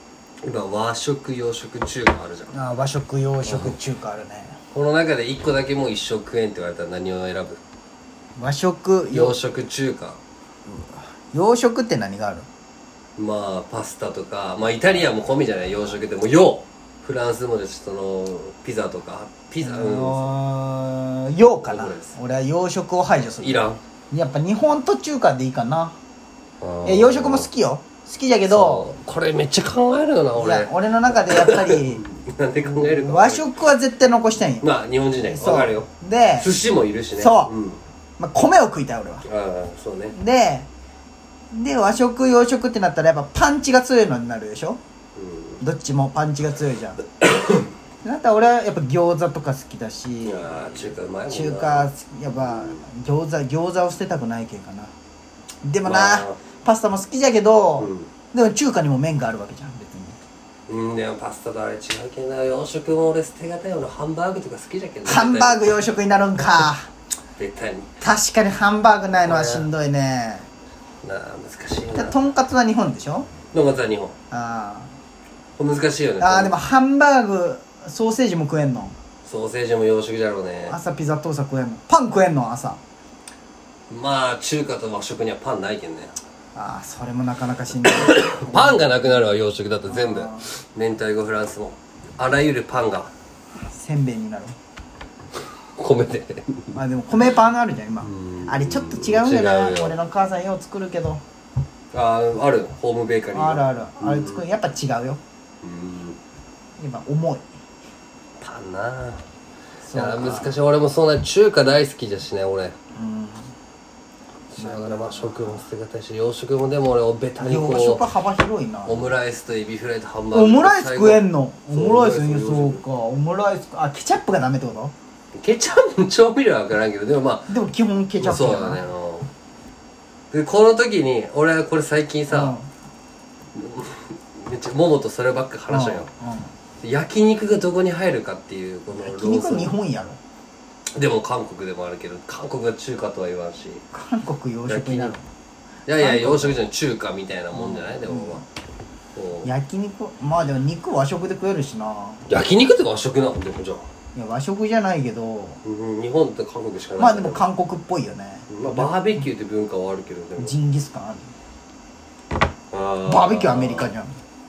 う今和食洋食中華あるじゃんあー和食洋食中華あるねこの中で1個だけもう一生食えんって言われたら何を選ぶ和食洋洋食中華洋食って何があるまあパスタとかまあイタリアンも込みじゃない洋食でも洋フランスもですそのピザとかピザうんうーん洋かなそうです俺は洋食を排除するいらんやっぱ日本と中華でいいかなえ洋食も好きよ好きだけどこれめっちゃ考えるよないや俺俺の中でやっ ぱりなんで考えるか和食は絶対残したいんよまあ日本人ねわかるよで、寿司もいるしねそううんまあ、米を食いたい俺はああそうねでで和食洋食ってなったらやっぱパンチが強いのになるでしょうどっちもパンチが強いじゃん だったら俺はやっぱ餃子とか好きだしんいやー中華うまいもんな中華やっぱ餃子餃子を捨てたくない系かなでもな、まあパスタも好きじゃけど、うんでも中華にも麺があるわけじゃん別にうんでもパスタとあれ違うけどな洋食も俺捨てがたいよなハンバーグとか好きじゃけどハンバーグ洋食になるん か絶対に確かにハンバーグないのはしんどいねなあ難しいでなとんかつは日本でしょのまずは日本あこれ難しいよねーあーでもハンバーグソーセージも食えんのソーセージも洋食じゃろうね朝ピザトースト食えんのパン食えんの朝まあ中華と和食にはパンないけんねああそれもなかな かしんどいパンがなくなるわ洋食だと全部明太子フランスもあらゆるパンがせんべいになる米 でまあでも米パンあるじゃん今んあれちょっと違う違うんだよなよ俺の母さんよう作るけどあああるホームベーカリーがあるあるあれ作るやっぱ違うようんやっぱ重いパンなあいそうやか難しい俺もそんな中華大好きじゃしね俺うんだからまあ食も捨てがたいし洋食もでも俺おベタに洋食こ幅広いなうオムライスとエビフライとハンバーグオムライス食えんのオそうムライスオムねライスそうかオムライスあケチャップがダメってこケチャップ調味料は分からんけどでもまあとでも基本ケチャップそうじゃだなねいうんでこの時に俺これ最近さ、うめっちゃモモとそればっかん話したよ、うん焼肉がどこに入るかっていうこの焼肉は日ソ本やろンでも韓国でもあるけど韓国は中華とは言わんし韓国洋食になるいやいや洋食じゃん中華みたいなもんじゃない、でもまあこう焼肉まあでも肉和食で食えるしな焼肉とか和食なのでもじゃあ、いや和食じゃないけどうん、日本と韓国しかないまあでも韓国っぽいよねまあ、バーベキューって文化はあるけどでもジンギスカンあるあバーベキューアメリカじゃん